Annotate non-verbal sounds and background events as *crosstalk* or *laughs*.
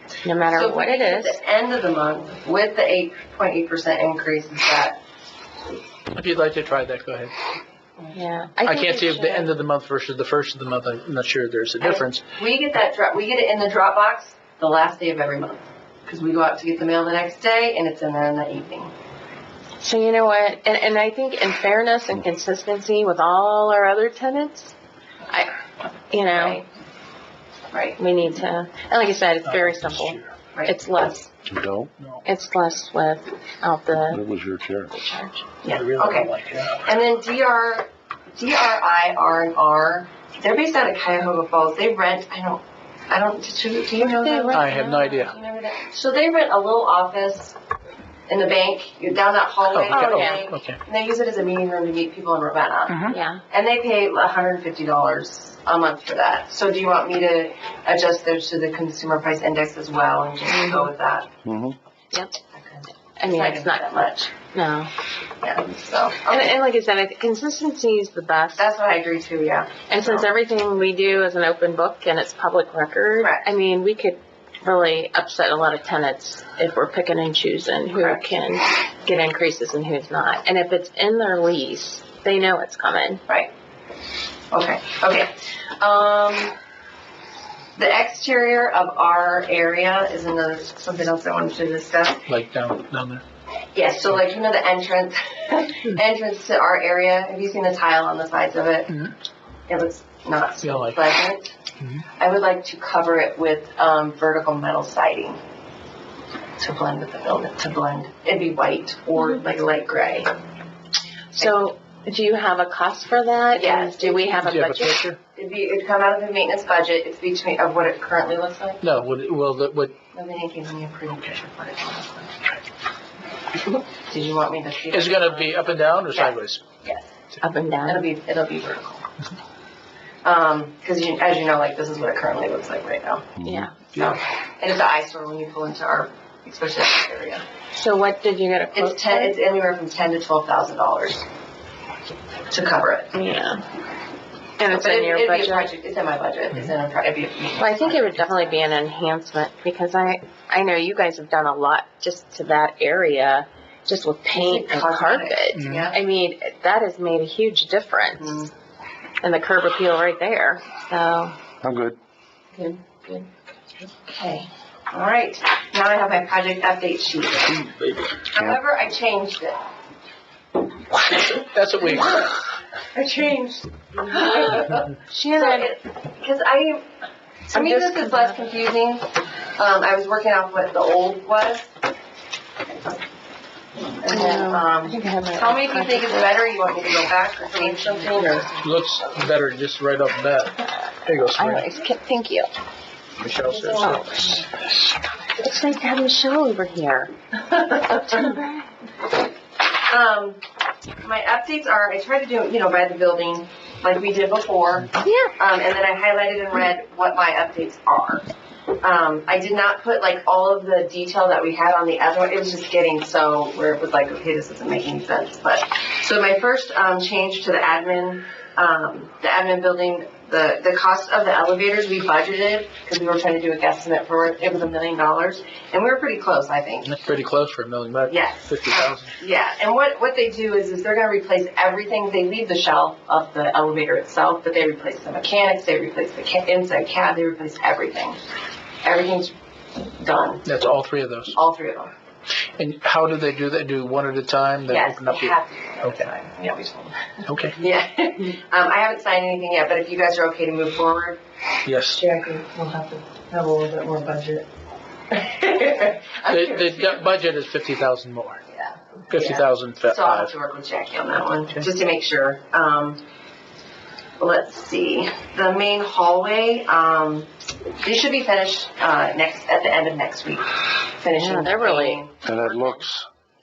no matter So what it at is. the end of the month, with the eight point eight percent increase, is that, If you'd like to try that, go ahead. Yeah. I think can't we see if the should. end of the month versus the first of the month, I'm not sure there's a difference. we get that drop, we get it in the Dropbox the last day of every month. Because we go out to get the mail the next day and it's in there in the evening. So you know what, and, and I think in fairness and consistency with all our other tenants, I, you know, Right. Right, we need to, and like I said, it's very simple. right. It's less, You don't? it's less without the It was your chair. charge. I Yeah, really okay. don't like it. And then DR, DRI, R and R, they're based out of Cuyahoga Falls. They rent, I don't, I don't, do you, do you know They them? rent I have no idea. You know that? So they rent a little office in the bank, you're down that hallway. Oh, in the yeah. bank, Okay. And they use it as a meeting room to meet people in Ravenna. Yeah, And they pay hundred and fifty dollars a month for that. So do you want me to adjust those to the consumer price index as well and just go with that? Mm-hmm. I mean, it's gonna be not, that much. no. Yeah, so, And, okay. and like I said, I think consistency is the best. that's what I agree to, yeah. And since everything we do is an open book and it's public record, Correct. I mean, we could really upset a lot of tenants if we're picking and choosing who Correct. can get increases and who's not. And if it's in their lease, they know it's coming. Okay, okay. Um, the exterior of our area is another, something else I wanted to discuss. Like down, down there. Yes, so like, you know, the entrance, *laughs* entrance to our area, have you seen the tile on the sides of it? Mhm. It looks not Yeah, like- pleasant. Mhm. I would like to cover it with, um, vertical metal siding to blend with the building, to blend. It'd be white or like light gray. So do you have a cost for that? Yes. And Do we have a Do you have a budget? picture? It'd be, it'd come out of the maintenance budget, it's between, of what it currently looks like. No, what, well, the- what, Nobody gave me a pretty picture for it. Did you want me to see? is it gonna be up and down or Yes. sideways? Up and down? It'll be, it'll be vertical. Um, cause you, as you know, like, this is what it currently looks like right now. Yeah. So, and it's an eyesore when you pull into our, especially this area. So what did you get a quote It's ten, it's anywhere from ten to twelve thousand dollars to cover it. for? Yeah. And it's But in it'd- your it'd be a budget? project- It's in my budget, it's in a, pro- it'd be. a- Well, I think it would definitely be an enhancement because I, I know you guys have done a lot just to that area, just with paint and Cosmetic. carpet. Mhm. Yeah, I mean, that has made a huge difference. And the curb appeal right there, so. I'm good. okay, all right, now I have my project update sheet. However, I changed it. That's what we, I changed. Because Shannon, I, to I'm me, just- this is less confusing. Um, I was working off what the old was. And then, I um, think I have my. tell me if you think it's better, you want me to go back or change something, or looks better just right off the bat. There you go, I Sabrina. always ca- thank you. Michelle says. Oh, sh- It's nice to have Michelle over here. Um, my updates are, I tried to do, you know, by the building, like we did before. Yeah. Um, and then I highlighted in red what my updates are. Um, I did not put like all of the detail that we had on the other one. It was just getting so where it was like, okay, this isn't making sense. But so my first um, change to the admin, um, the admin building, the the cost of the elevators we budgeted because we were trying to do a guesstimate for it. It was a million dollars, and we were pretty close, I think. That's pretty close for a million bucks. Yes. Fifty thousand. Yeah, and what, what they do is, is they're gonna replace everything, they leave the shell of the elevator itself, but they replace the mechanics, they replace the ca- inside cab, they replace everything. Everything's done, That's all three of those. all three of them. And how do they do that? Do one at a time? They Yes, open up they the- have to. Okay. Yeah, we told them. Okay, Yeah, *laughs* um, I haven't signed anything yet, but if you guys are okay to move forward. *laughs* yes. Jackie, we'll have to have a little bit more budget. I'm The, curious. the du- budget is fifty thousand more. Yeah. Fifty thousand uh, So I'll have five. to work with Jackie on that one, just to make sure. Um, let's see, the main hallway, um, they should be finished, uh, next, at the end of next week, finishing. Yeah, they're really- painting. And it looks